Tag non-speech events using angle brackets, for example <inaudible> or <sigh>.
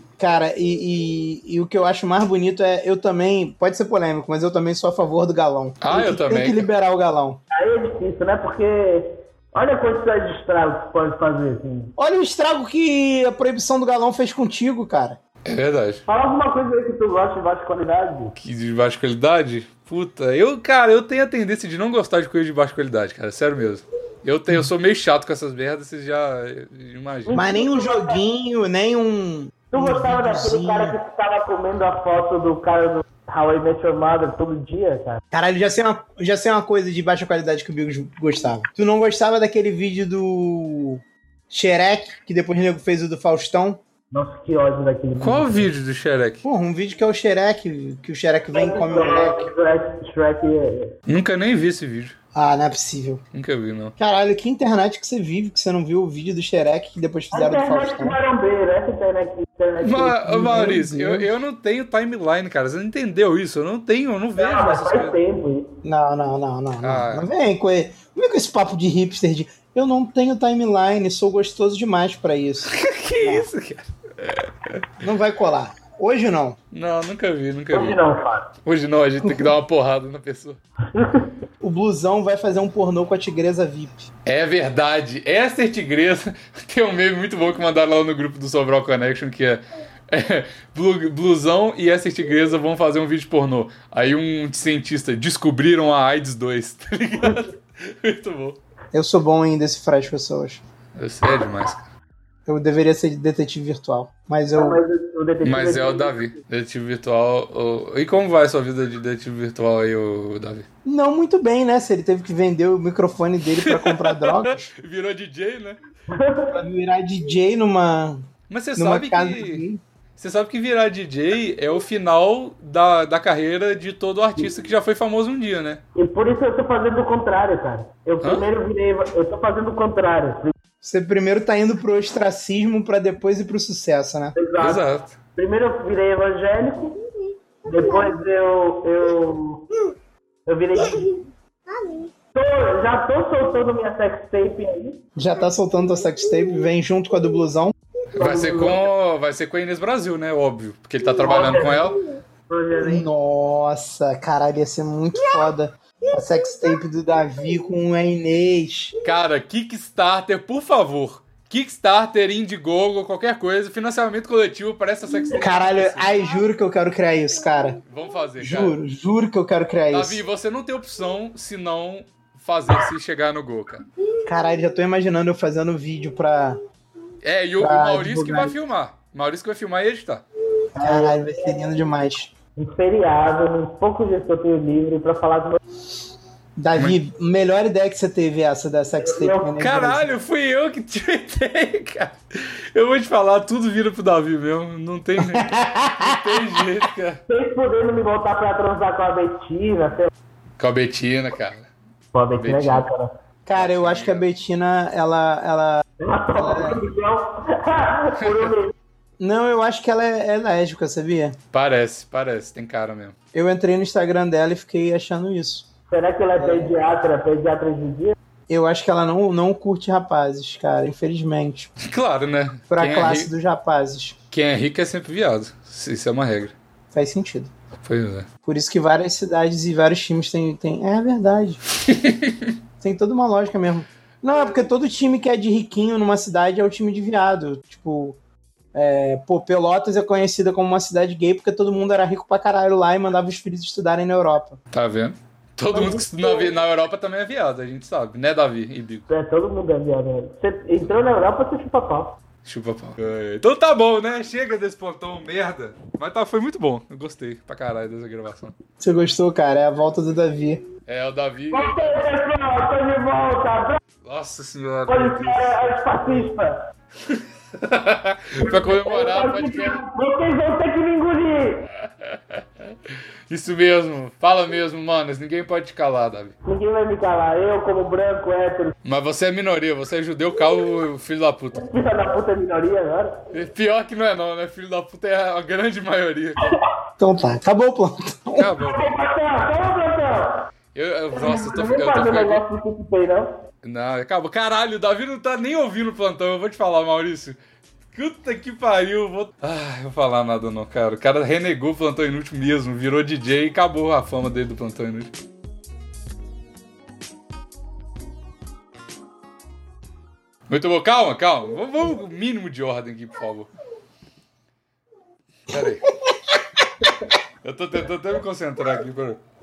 Cara, e, e- e o que eu acho mais bonito é. Eu também. Pode ser polêmico, mas eu também sou a favor do galão. Ah, Tem que- eu também, Tem que cara. liberar o galão. Aí é difícil, né? Porque olha a quantidade de estrago que pode fazer, assim. Olha o estrago que a proibição do galão fez contigo, cara. é verdade. Fala alguma coisa aí que tu gosta de baixa qualidade. Que de baixa qualidade? Puta, eu, cara, eu tenho a tendência de não gostar de coisa de baixa qualidade, cara. Sério mesmo. Eu, tenho, eu sou meio chato com essas merdas, vocês já eh, imaginam. Mas nem um joguinho, nem um. Tu um gostava daquele videozinho. cara que ficava comendo a foto do cara do How I Met Your Mother todo dia, cara? Caralho, já sei, uma, já sei uma coisa de baixa qualidade que o Bigos gostava. Tu não gostava daquele vídeo do Xerec, que depois o nego fez o do Faustão? Nossa, que ódio daquele Qual o vídeo do Shrek? Porra, um vídeo que é o Xerec, que o Xerec vem e come o moleque. Shrek, Shrek, Shrek é- Nunca nem vi esse vídeo. Ah, não é possível. Nunca vi, não. Caralho, que internet que você vive que você não viu o vídeo do Xerec que depois A fizeram né? do internet Faustão? marombeira, essa internet... internet Ma ô, Maurício, eu, Deus. eu não tenho timeline, cara. Você não entendeu isso? Eu não tenho, eu não vejo Ah, mas essas faz coisas. tempo isso. Não, não, não, não. Não, Ah. não vem, com, e- não vem com esse papo de hipster de eu não tenho timeline, sou gostoso demais pra isso. Que isso, cara? Não vai colar. Hoje não. Não, nunca vi, nunca Hoje vi. não, Fábio. Hoje não, a gente tem que dar uma porrada na pessoa. O blusão vai fazer um pornô com a tigresa VIP. É verdade. Esther Tigresa <laughs> tem um meme muito bom que mandaram lá no grupo do Sobral Connection, que é, é, Blu- Blusão e Esther Tigresa vão fazer um vídeo pornô. Aí um cientista, descobriram a AIDS 2, <laughs> tá ligado? Muito bom. Eu sou bom em decifrar as pessoas. Você é demais. cara. Eu deveria ser detetive virtual. Mas eu. Mas o- o detetive Mas é o um dele- Davi, detetive virtual. o- E como vai a sua vida de detetive virtual aí, o Davi? Não muito bem, né? Se ele teve que vender o microfone dele <laughs> pra comprar drogas. Virou DJ, né? Pra virar DJ numa. Mas você numa sabe casa. que... de- Você sabe que virar DJ é o final da, da carreira de todo artista que já foi famoso um dia, né? E por isso eu tô fazendo o contrário, cara. Eu primeiro virei. Eu tô fazendo o contrário. Você primeiro tá indo pro ostracismo pra depois ir pro sucesso, né? Exato. Exato. Primeiro eu virei evangélico, depois eu. Eu, eu virei. Tô- já tô soltando minha sextape aí. Já tá soltando tua sextape, vem junto com a do blusão. Vai ser com, vai ser com a Inês Brasil, né? Óbvio. Porque ele tá trabalhando com ela. Projeto. Nossa, caralho, ia ser muito foda. A sextape do Davi com a Inês. Cara, Kickstarter, por favor. Kickstarter, Indiegogo, qualquer coisa. Financiamento coletivo para essa sexta. Caralho, ai, juro que eu quero criar isso, cara. Vamos fazer, cara. Juro, juro que eu quero criar Davi, isso. você não tem opção se não fazer se chegar no gol, cara. Caralho, já tô imaginando eu fazendo vídeo pra. É, e o, o Ah, Maurício que divulgar. vai filmar. Maurício que vai filmar e editar. Caralho, vai ser lindo demais. um feriado, nos poucos dias que eu tenho livre, pra falar do meu. Davi, melhor ideia que você teve é essa da né? sextape. Eu- Mania Brasil. Caralho, fui eu que <laughs> te ideia, cara. Eu vou te falar, tudo vira pro Davi mesmo. Não tem <laughs> jeito. Não tem jeito, cara. Vocês podendo me voltar pra transar com a Betina, sei lá. Calbetina, cara. Com a Betina é Betina. gata, né? Cara, eu acho que a Betina, ela, ela... Então, <laughs> por um mês. Não, eu acho que ela é, é lésbica, sabia? Parece, parece. Tem cara mesmo. <laughs> Eu entrei no Instagram dela e fiquei achando isso. Será que ela é pediatra? Pediatra de dia? Eu acho que ela não, não curte rapazes, cara, infelizmente. Claro, né? Pra quem, é classe rico, dos rapazes. quem é rico é sempre viado. Isso é uma regra. Faz sentido. Pois é. Por isso que várias cidades e vários times têm. têm... É verdade. tem toda uma lógica mesmo. Não, é porque todo time que é de riquinho numa cidade é o time de viado. Tipo, é, pô, Pelotas é conhecida como uma cidade gay porque todo mundo era rico pra caralho lá e mandava os filhos estudarem na Europa. Tá vendo? Todo mundo que estuda na, então- vi- na Europa também é viado, a gente sabe, né, Davi e Bigo? É, todo mundo é viado. né? Você entrou na Europa, você chupa pau. Chupa pau. É, Então tá bom, né? Chega desse pontão merda. Mas tá, foi muito bom. Eu gostei pra caralho dessa gravação. Você gostou, cara? É a volta do Davi. É, o Davi. Voltei, pessoal, tô de volta. Nossa senhora. meu Pode Deus. ser é, os fascistas. pra comemorar o podcast. Vocês vão ter que me engolir. Isso mesmo. Fala mesmo, manos. Ninguém pode te calar, Davi. Ninguém vai me calar. Eu, como branco, hétero, Mas você é minoria, você é judeu, calvo, filho da puta. filha da puta minoria agora. E Pior que não é não, né? Filho da puta é a grande maioria. cara. Então tá, acabou o plantão. Acabou. Ô, Platão, calma, Platão. Eu, eu, nossa, eu tô, Não eu vem tô fazer ficando... negócio de PicPay, não. Não, acabou. Caralho, o Davi não tá nem ouvindo o plantão, eu vou te falar, Maurício. Puta que pariu, eu vou. Ah, eu vou falar nada não, cara. O cara renegou o plantão inútil mesmo, virou DJ e acabou a fama dele do plantão inútil. Muito bom, calma, calma. Vamos, vamos o mínimo de ordem aqui, por favor. Pera aí. <laughs> Eu tô tentando até me concentrar aqui, peraí.